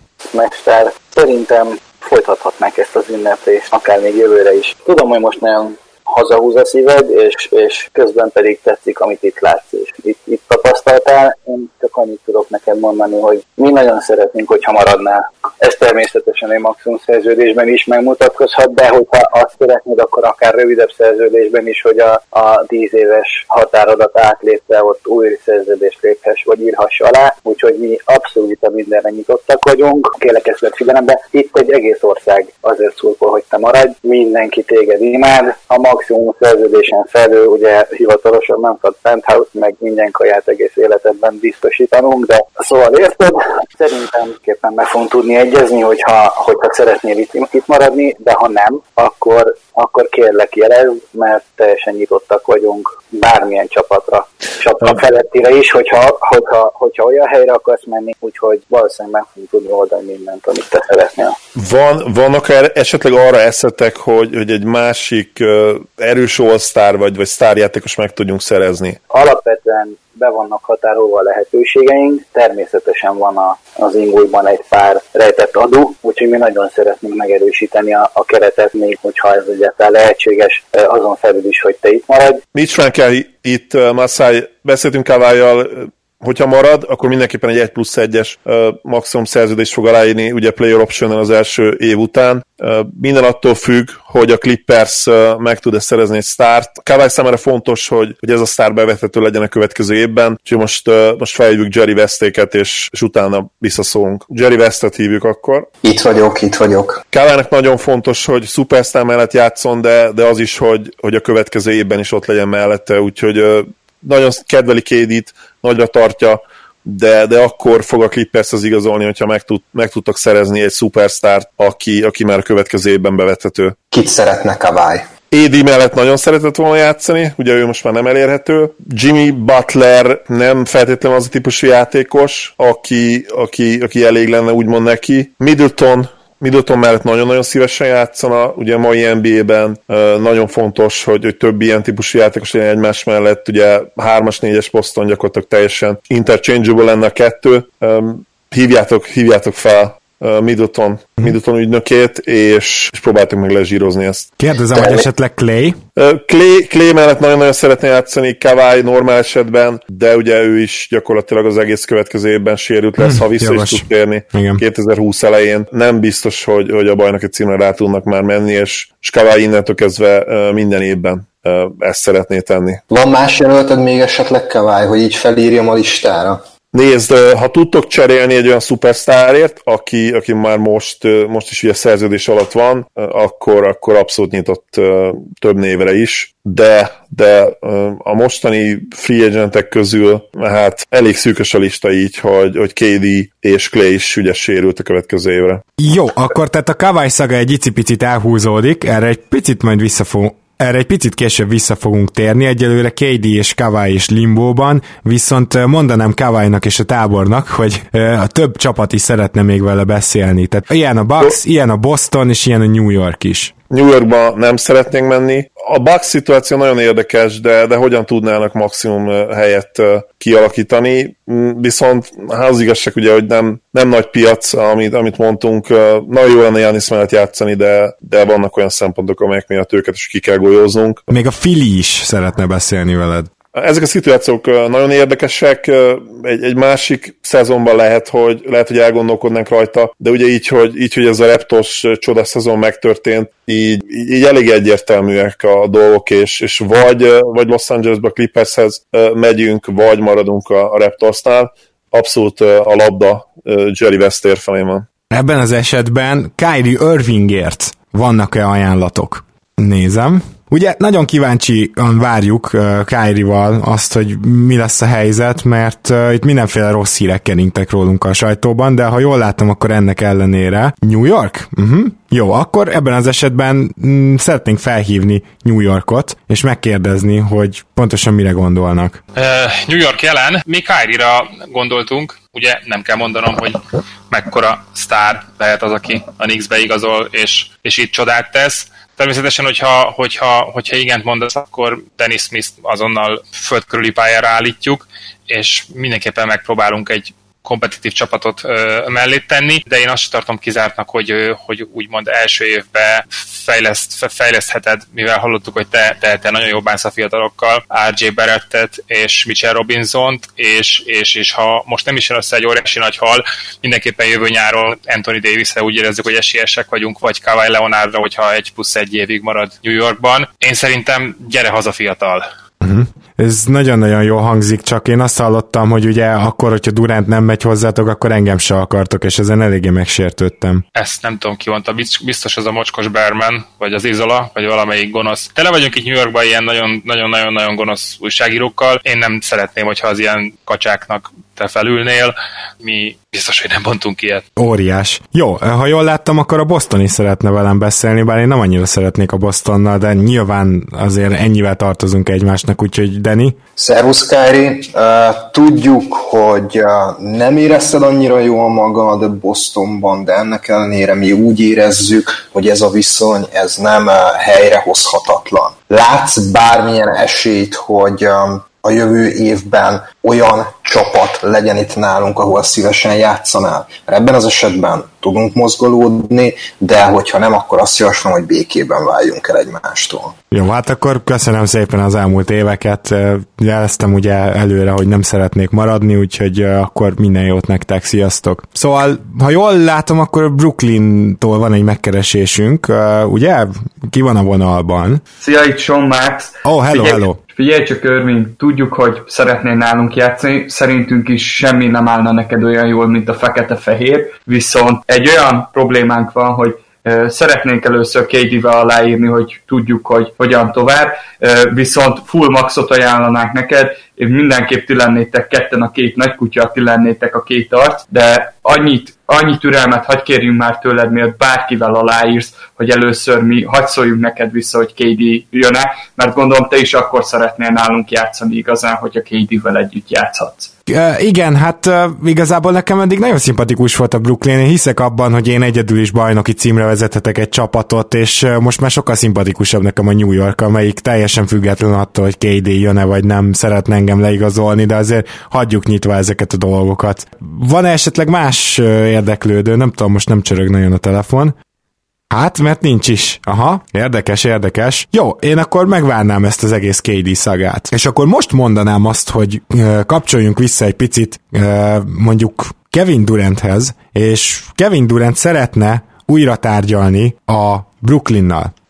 Mester, szerintem folytathatnák ezt az ünneplést, akár még jövőre is. Tudom, hogy most nagyon hazahúz a szíved, és, és közben pedig tetszik, amit itt látsz, és itt, itt tapasztaltál. Én csak annyit tudok neked mondani, hogy mi nagyon szeretnénk, hogyha maradnál. Ez természetesen egy maximum szerződésben is megmutatkozhat, de hogyha azt szeretnéd, akkor akár rövidebb szerződésben is, hogy a, a 10 éves határodat átlépve ott új szerződést léphess, vagy írhass alá. Úgyhogy mi abszolút a mindenre nyitottak vagyunk. Kérlek ezt vett figyelembe. Itt egy egész ország azért szurkol, hogy te maradj. Mindenki téged imád. A maximum szerződésen felül ugye hivatalosan nem tud penthouse, meg minden kaját egész életedben biztosítanunk, de szóval érted, szerintem képpen meg fogunk tudni egyezni, hogyha, hogyha szeretnél itt, itt maradni, de ha nem, akkor, akkor kérlek jelez, mert teljesen nyitottak vagyunk bármilyen csapatra, csapat felettire is, hogyha, hogyha, hogyha olyan helyre akarsz menni, úgyhogy valószínűleg meg fogunk tudni oldani mindent, amit te szeretnél. Van, van akár esetleg arra eszetek, hogy, hogy egy másik uh, erős all vagy, vagy sztárjátékos meg tudjunk szerezni? Alapvetően be vannak határolva a lehetőségeink, természetesen van a, az ingújban egy pár rejtett adó, úgyhogy mi nagyon szeretnénk megerősíteni a, a keretet, még hogyha ez egyáltalán lehetséges, azon felül is, hogy te itt maradj. Mit kell itt, Massai, beszéltünk Kávályjal, hogyha marad, akkor mindenképpen egy 1 plusz 1-es uh, maximum szerződést fog aláírni, ugye player option az első év után. Uh, minden attól függ, hogy a Clippers uh, meg tud-e szerezni egy sztárt. Kawai számára fontos, hogy, hogy ez a sztár bevethető legyen a következő évben, úgyhogy most, most felhívjuk Jerry Westéket, és, és utána visszaszólunk. Jerry Westet hívjuk akkor. Itt vagyok, itt vagyok. Kawainak nagyon fontos, hogy szupersztár mellett játszon, de, de az is, hogy, hogy a következő évben is ott legyen mellette, úgyhogy nagyon kedveli Kédit, nagyra tartja, de, de akkor fog a Clippers az igazolni, hogyha meg, tud, meg tudtak szerezni egy szupersztárt, aki, aki már a következő évben bevethető. Kit szeretne Kawai? AD mellett nagyon szeretett volna játszani, ugye ő most már nem elérhető. Jimmy Butler nem feltétlenül az a típusú játékos, aki, aki, aki elég lenne úgymond neki. Middleton Middleton mellett nagyon-nagyon szívesen játszana, ugye a mai NBA-ben nagyon fontos, hogy, hogy több ilyen típusú játékos legyen egymás mellett, ugye 3-as, 4-es poszton gyakorlatilag teljesen interchangeable lenne a kettő. Hívjátok, hívjátok fel Middleton, mhm. Middleton ügynökét, és, és próbáltuk meg lezsírozni ezt. Kérdezem, hogy esetleg Clay? Clay, Clay mellett nagyon-nagyon szeretné játszani Kawai normál esetben, de ugye ő is gyakorlatilag az egész következő évben sérült lesz, hmm, ha vissza jogos. is tud térni Igen. 2020 elején. Nem biztos, hogy, hogy a bajnoki címre rá tudnak már menni, és, és Kawai innentől kezdve minden évben ezt szeretné tenni. Van más jelölted még esetleg Kawai, hogy így felírjam a listára? Nézd, ha tudtok cserélni egy olyan szupersztárért, aki, aki már most, most is ugye szerződés alatt van, akkor, akkor abszolút nyitott több névre is, de, de a mostani free agentek közül hát elég szűkös a lista így, hogy, hogy KD és Clay is ügyes sérült a következő évre. Jó, akkor tehát a Kawai szaga egy icipicit elhúzódik, erre egy picit majd vissza fogunk, erre egy picit később vissza fogunk térni, egyelőre KD és Kawai is limbóban, viszont mondanám Kawai-nak és a tábornak, hogy a több csapat is szeretne még vele beszélni. Tehát ilyen a Bucks, ilyen a Boston, és ilyen a New York is. New Yorkba nem szeretnénk menni. A Bucks szituáció nagyon érdekes, de, de hogyan tudnának maximum helyet kialakítani, mm, viszont hát az igazság ugye, hogy nem, nem nagy piac, amit, amit mondtunk, nagyon jó lenne Janis mellett játszani, de, de vannak olyan szempontok, amelyek miatt őket is ki kell golyóznunk. Még a Fili is szeretne beszélni veled. Ezek a szituációk nagyon érdekesek, egy, egy másik szezonban lehet, hogy lehet, hogy elgondolkodnánk rajta, de ugye így, hogy, így, hogy ez a Reptos csoda szezon megtörtént, így, így elég egyértelműek a dolgok, és, és vagy, vagy Los Angelesbe Clippershez megyünk, vagy maradunk a, a Raptorsnál. Abszolút a labda Jerry Wester felé van. Ebben az esetben Kyrie Irvingért vannak-e ajánlatok? Nézem. Ugye nagyon kíváncsian várjuk uh, Kyrie-val azt, hogy mi lesz a helyzet, mert uh, itt mindenféle rossz hírek keringtek rólunk a sajtóban, de ha jól látom, akkor ennek ellenére New York? Uh-huh. Jó, akkor ebben az esetben mm, szeretnénk felhívni New Yorkot, és megkérdezni, hogy pontosan mire gondolnak. Uh, New York jelen, mi Kyrie-ra gondoltunk, ugye nem kell mondanom, hogy mekkora sztár lehet az, aki a Knicks-be igazol, és, és itt csodát tesz. Természetesen, hogyha, hogyha, hogyha igent mondasz, akkor Dennis Smith azonnal földkörüli pályára állítjuk, és mindenképpen megpróbálunk egy kompetitív csapatot mellé tenni, de én azt tartom kizártnak, hogy, hogy úgymond első évben fejleszt, fejlesztheted, mivel hallottuk, hogy te, te, te nagyon jobb bánsz a fiatalokkal, RJ Barrettet és Mitchell Robinson-t, és, és, és ha most nem is jön össze egy óriási nagy hal, mindenképpen jövő nyáron Anthony davis úgy érezzük, hogy esélyesek vagyunk, vagy Kawhi Leonardra, hogyha egy plusz egy évig marad New Yorkban. Én szerintem gyere haza fiatal. Uh-huh. Ez nagyon-nagyon jó hangzik, csak én azt hallottam, hogy ugye akkor, hogyha Durant nem megy hozzátok, akkor engem se akartok, és ezen eléggé megsértődtem. Ezt nem tudom ki mondta, biztos az a mocskos Berman, vagy az Izola, vagy valamelyik gonosz. Tele vagyunk itt New Yorkban ilyen nagyon-nagyon-nagyon gonosz újságírókkal. Én nem szeretném, hogyha az ilyen kacsáknak te felülnél, mi biztos, hogy nem bontunk ilyet. Óriás. Jó, ha jól láttam, akkor a Boston is szeretne velem beszélni, bár én nem annyira szeretnék a Bostonnal, de nyilván azért ennyivel tartozunk egymásnak, úgyhogy Deni. Szervusz, Kári. Uh, tudjuk, hogy uh, nem érezted annyira jól magad Bostonban, de ennek ellenére mi úgy érezzük, hogy ez a viszony, ez nem uh, helyrehozhatatlan. Látsz bármilyen esélyt, hogy um, a jövő évben olyan csapat legyen itt nálunk, ahol szívesen játszanál. Mert ebben az esetben tudunk mozgolódni, de hogyha nem, akkor azt javaslom, hogy békében váljunk el egymástól. Jó, hát akkor köszönöm szépen az elmúlt éveket. Jeleztem ugye előre, hogy nem szeretnék maradni, úgyhogy akkor minden jót nektek, sziasztok. Szóval, ha jól látom, akkor Brooklyn-tól van egy megkeresésünk, ugye? Ki van a vonalban? Szia, itt Sean Max. Oh, hello, Figyelj, hello. Figyelj csak, Irving, tudjuk, hogy szeretnél nálunk játszani, szerintünk is semmi nem állna neked olyan jól, mint a fekete-fehér, viszont egy olyan problémánk van, hogy Szeretnénk először KD-vel aláírni, hogy tudjuk, hogy hogyan tovább, viszont full maxot ajánlanánk neked, mindenképp ti lennétek ketten a két nagy kutya, ti lennétek a két arc, de annyit, annyi türelmet hagy kérjünk már tőled, miért bárkivel aláírsz, hogy először mi hagy szóljunk neked vissza, hogy KD jön-e, mert gondolom te is akkor szeretnél nálunk játszani igazán, hogy a KD-vel együtt játszhatsz. Igen, hát igazából nekem eddig nagyon szimpatikus volt a Brooklyn, én hiszek abban, hogy én egyedül is bajnoki címre vezethetek egy csapatot, és most már sokkal szimpatikusabb nekem a New York, amelyik teljesen független attól, hogy KD jön-e vagy nem szeretne engem leigazolni, de azért hagyjuk nyitva ezeket a dolgokat. Van esetleg más érdeklődő? Nem tudom, most nem csörög nagyon a telefon. Hát, mert nincs is. Aha, érdekes, érdekes. Jó, én akkor megvárnám ezt az egész KD szagát. És akkor most mondanám azt, hogy kapcsoljunk vissza egy picit mondjuk Kevin Duranthez, és Kevin Durant szeretne újra tárgyalni a Brooklynnal.